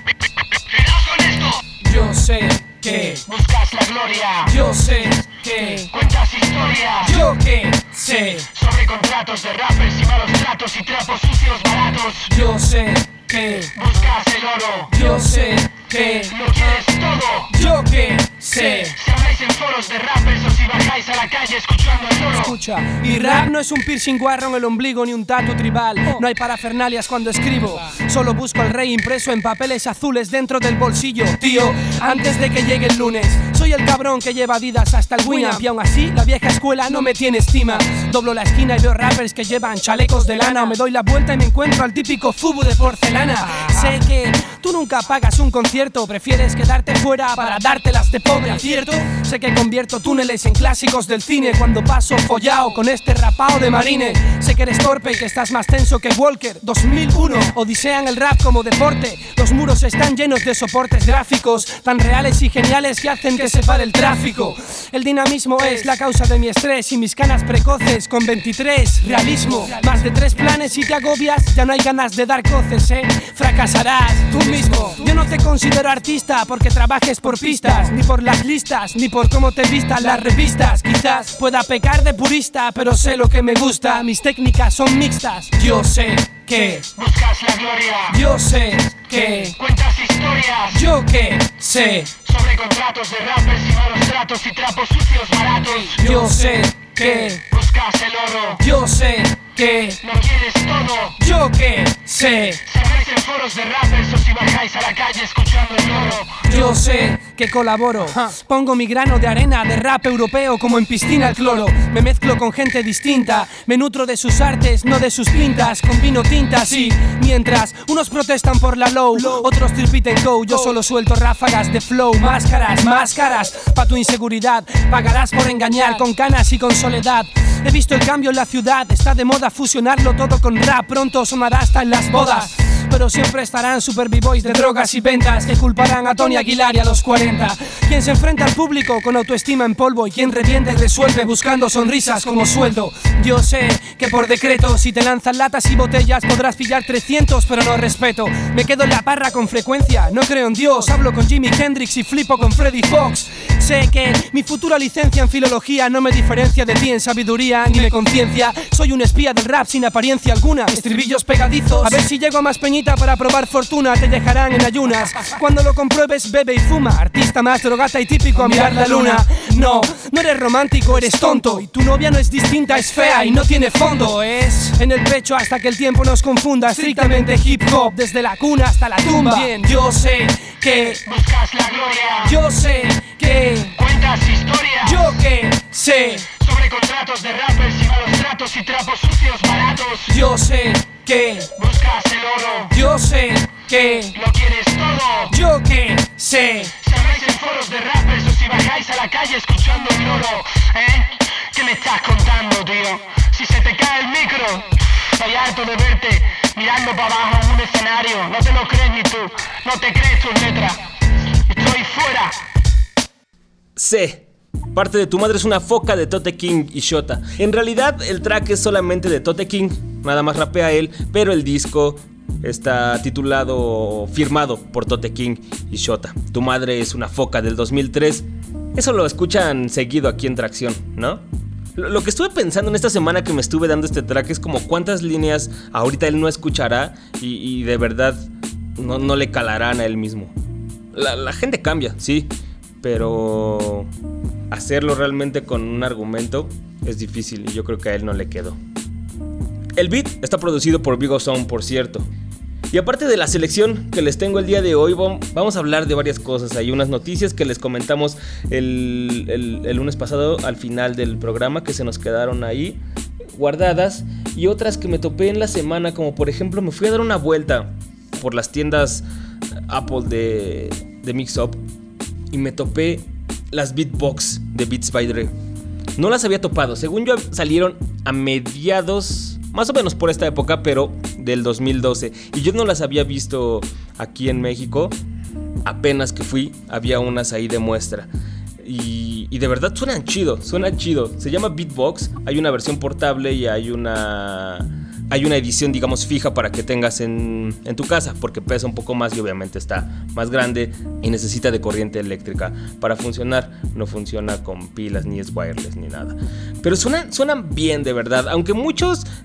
que buscas la gloria. Yo sé que cuentas historias. Yo que sé sobre contratos de rappers y malos tratos y trapos sucios baratos. Yo sé que, Buscas el oro, yo sé que, lo quieres todo. yo que sé. Si habláis en foros de rappers o si bajáis a la calle escuchando el loro. Escucha, mi rap no es un piercing guarro en el ombligo ni un tatu tribal. No hay parafernalias cuando escribo. Solo busco al rey impreso en papeles azules dentro del bolsillo. Tío, antes de que llegue el lunes, soy el cabrón que lleva Adidas hasta el Winamp. Y aún así, la vieja escuela no me tiene estima. Doblo la esquina y veo rappers que llevan chalecos de lana. O me doy la vuelta y me encuentro al típico fubu de porcelana. Sé que tú nunca pagas un concierto, prefieres quedarte fuera para dártelas de pobre, ¿cierto? Sé que convierto túneles en clásicos del cine cuando paso follao con este rapao de marine. Sé que eres torpe y que estás más tenso que Walker 2001. Odisean el rap como deporte. Los muros están llenos de soportes gráficos tan reales y geniales que hacen que se pare el tráfico. El dinamismo es la causa de mi estrés y mis canas precoces con 23. Realismo. Más de tres planes y te agobias, ya no hay ganas de dar coces, ¿eh? Fracasarás tú mismo. Yo no te considero artista porque trabajes por pistas, ni por las listas, ni por cómo te vistan las revistas. Quizás pueda pecar de purista, pero sé lo que me gusta. Mis técnicas son mixtas. Yo sé que, Buscas la gloria, yo sé que, cuentas historias yo que sé, sobre contratos de rappers y malos tratos y trapos sucios baratos. yo sé que, Buscas el oro, yo sé que, lo quieres todo. yo que sé. Si habláis en foros de rappers o si bajáis a la calle escuchando el loro. Yo sé que colaboro. Pongo mi grano de arena de rap europeo como en piscina el cloro. Me mezclo con gente distinta. Me nutro de sus artes, no de sus pintas. Combino tintas y mientras unos protestan por la low, otros tripiten go. Yo solo suelto ráfagas de flow, máscaras, máscaras. Pa' tu inseguridad, pagarás por engañar con canas y con soledad. He visto el cambio en la ciudad, está de moda fusionarlo todo con rap. Pronto sonará hasta en las bodas. Pero siempre estarán super b-boys de drogas y ventas que culparán a Tony Aguilar y a los 40. Quien se enfrenta al público con autoestima en polvo y quien revienta y resuelve buscando sonrisas como sueldo. Yo sé que por decreto, si te lanzan latas y botellas, podrás pillar 300, pero no respeto. Me quedo en la parra con frecuencia, no creo en Dios, hablo con Jimi Hendrix y flipo con Freddy Fox. Sé que mi futura licencia en filología no me diferencia de ti en sabiduría ni me conciencia. Soy un espía del rap sin apariencia alguna. Estribillos pegadizos. A ver si llego a más para probar fortuna. Te dejarán en ayunas. Cuando lo compruebes, bebe y fuma. Artista más drogata y típico a mirar la luna. No, no eres romántico, eres tonto. Y tu novia no es distinta, es fea y no tiene fondo. Es en el pecho hasta que el tiempo nos confunda. Estrictamente hip hop, desde la cuna hasta la tumba. Bien, yo sé que, Buscas la gloria, yo sé que, cuentas historias yo que sé. sobre contratos de rappers y malos tratos y trapos sucios baratos. Yo sé que, Buscas el oro, yo sé que, lo quieres todo. yo que sé. Si habláis en foros de rappers o si bajáis a la calle escuchando el loro, ¿eh? ¿Qué me estás contando, tío? Si se te cae el micro, estoy harto de verte mirando para abajo en un escenario. No te lo crees ni tú, no te crees tus letras. Estoy fuera. C. Parte de tu madre es una foca de Tote King y Shota. En realidad, el track es solamente de Tote King, nada más rapea él, pero el disco está titulado, firmado por Tote King y Shota. Tu madre es una foca del 2003. Eso lo escuchan seguido aquí en Tracción, ¿no? Lo que estuve pensando en esta semana que me estuve dando este track es como cuántas líneas ahorita él no escuchará y, de verdad no, no le calarán a él mismo. La gente cambia, sí, pero hacerlo realmente con un argumento es difícil y yo creo que a él no le quedó. El beat está producido por Vigo Sound, por cierto. Y aparte de la selección que les tengo el día de hoy, vam- vamos a hablar de varias cosas. Hay unas noticias que les comentamos el lunes pasado al final del programa que se nos quedaron ahí guardadas. Y otras que me topé en la semana, como por ejemplo me fui a dar una vuelta por las tiendas Apple de, de Mix Up y me topé las Beatbox de Beats by Dre. No las había topado, según yo salieron a mediados, más o menos por esta época, pero del 2012. Y yo no las había visto aquí en México. Apenas que fui, había unas ahí de muestra. Y, y de verdad suenan chido, suenan chido. Se llama Beatbox, hay una versión portable y hay una hay una edición, digamos, fija para que tengas en, en, tu casa, porque pesa un poco más y obviamente está más grande y necesita de corriente eléctrica para funcionar. No funciona con pilas, ni es wireless, ni nada. Pero suenan, suenan bien, de verdad. Aunque muchos